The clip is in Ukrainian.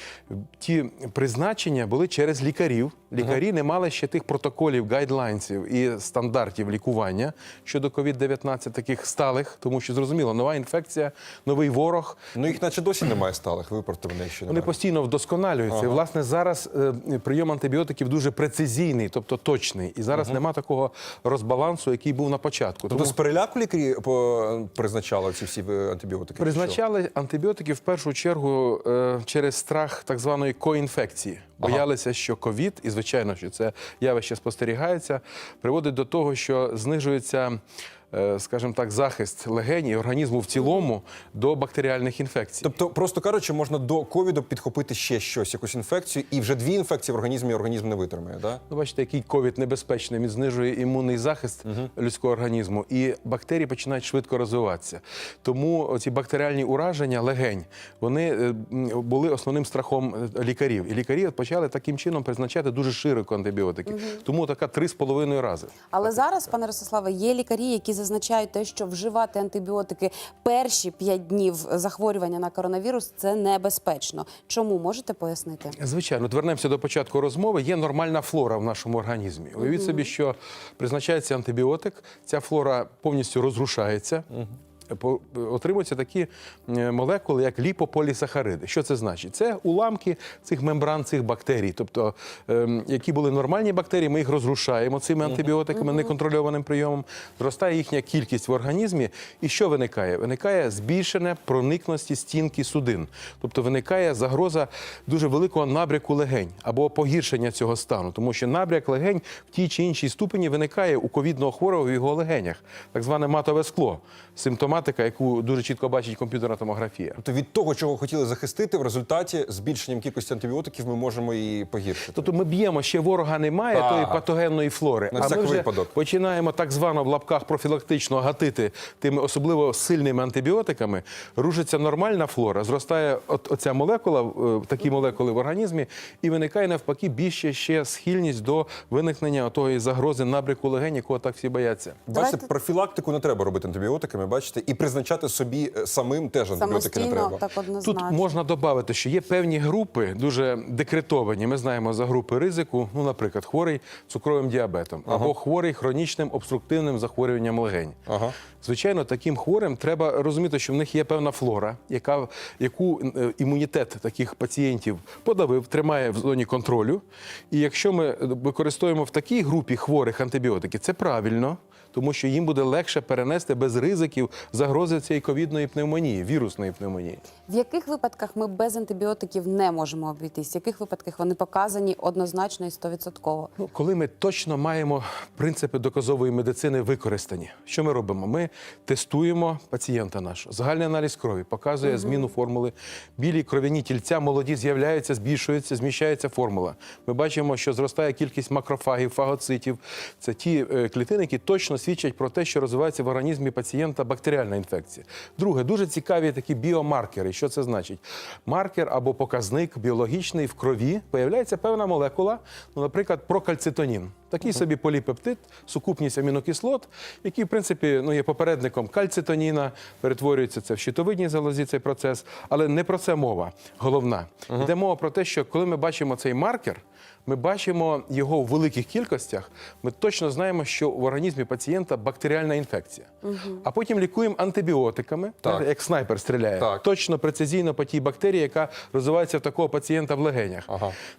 ті призначення були через лікарів. Лікарі не мали ще тих протоколів, гайдлайнсів і стандартів лікування щодо COVID-19, таких сталих, тому що зрозуміло, нова інфекція, новий ворог. Ну їх наче досі немає сталих. Ще Вони постійно вдосконалюються. І, власне, зараз е, прийом антибіотиків дуже прецизійний, тобто точний. І зараз нема такого розбалансу, який був на початку. Тобто з переляку лікарі призначали ці всі е, антибіотики? Призначали антибіотики в першу чергу е, через страх так званої коінфекції. Боялися, що ковід, і звичайно, що це явище спостерігається, приводить до того, що знижується. Е, Скажімо так, захист легень і організму в цілому до бактеріальних інфекцій. Тобто, просто кажучи, можна до ковіду підхопити ще щось, якусь інфекцію, і вже дві інфекції в організмі організм не витримає, да? Ну, бачите, який ковід небезпечний, він знижує імунний захист людського організму, і бактерії починають швидко розвиватися. Тому ці бактеріальні ураження легень вони е, були основним страхом е, лікарів. І лікарі почали таким чином призначати дуже широко антибіотики. Тому така три з половиною рази. Але зараз, пане Ростиславе, є лікарі, які зазначають те, що вживати антибіотики перші п'ять днів захворювання на коронавірус це небезпечно. Чому можете пояснити? Звичайно, вернемося до початку розмови. Є нормальна флора в нашому організмі. Уявіть собі, що призначається антибіотик, ця флора повністю розрушається. Отримуються такі е, молекули, як ліпополісахариди. Що це значить? Це уламки цих мембран цих бактерій, тобто ем, які були нормальні бактерії, ми їх розрушаємо цими антибіотиками, неконтрольованим прийомом. Зростає їхня кількість в організмі. І що виникає? Виникає збільшене проникності стінки судин, тобто виникає загроза дуже великого набряку легень або погіршення цього стану, тому що набряк легень в тій чи іншій ступені виникає у ковідного хворого в його легенях, так зване матове скло. Симптоматика симптоматика, яку дуже чітко бачить комп'ютерна томографія. Тобто від того, чого хотіли захистити, в результаті збільшенням кількості антибіотиків ми можемо її погіршити. Тобто ми б'ємо, ще ворога немає, Так. тої патогенної флори. На а всяк ми вже випадок. починаємо так звано в лапках профілактично гатити тими особливо сильними антибіотиками. Рушиться нормальна флора, зростає от, оця молекула, е, такі молекули в організмі, і виникає навпаки більше ще схильність до виникнення тої загрози набряку легень, якого так всі бояться. Бачите, профілактику не треба робити антибіотиками, бачите, і призначати собі е, самим теж антибіотики не треба. так однозначно. Тут можна додати, що є певні групи, дуже декретовані. Ми знаємо за групи ризику, ну, наприклад, хворий цукровим діабетом або хворий хронічним обструктивним захворюванням легень. Ага. Звичайно, таким хворим треба розуміти, що в них є певна флора, яка, яку е, імунітет таких пацієнтів подавив, тримає в зоні контролю. І якщо ми використовуємо в такій групі хворих антибіотики, це правильно. Тому що їм буде легше перенести без ризиків загрози цієї ковідної пневмонії, вірусної пневмонії. В яких випадках ми без антибіотиків не можемо обійтись? В яких випадках вони показані однозначно і стовідсотково? Ну, коли ми точно маємо принципи доказової медицини використані, що ми робимо? Ми тестуємо пацієнта нашого. Загальний аналіз крові показує зміну формули. Білі кров'яні тільця молоді з'являються, збільшуються, зміщається формула. Ми бачимо, що зростає кількість макрофагів, фагоцитів. Це ті е, клітини, які точно свідчать про те, що розвивається в організмі пацієнта бактеріальна інфекція. Друге, дуже цікаві такі біомаркери. Що це значить? Маркер або показник біологічний в крові появляється певна молекула, ну, наприклад, прокальцитонін. Такий собі поліпептид, сукупність амінокислот, який, в принципі, ну, є попередником кальцитоніна, перетворюється це в щитовидній залозі цей процес. Але не про це мова головна. Йде мова про те, що коли ми бачимо цей маркер, ми бачимо його в великих кількостях, ми точно знаємо, що в організмі пацієнта бактеріальна інфекція. А потім лікуємо антибіотиками, знаєте, як снайпер стріляє, Так. точно прецизійно по тій бактерії, яка розвивається в такого пацієнта в легенях. Ага.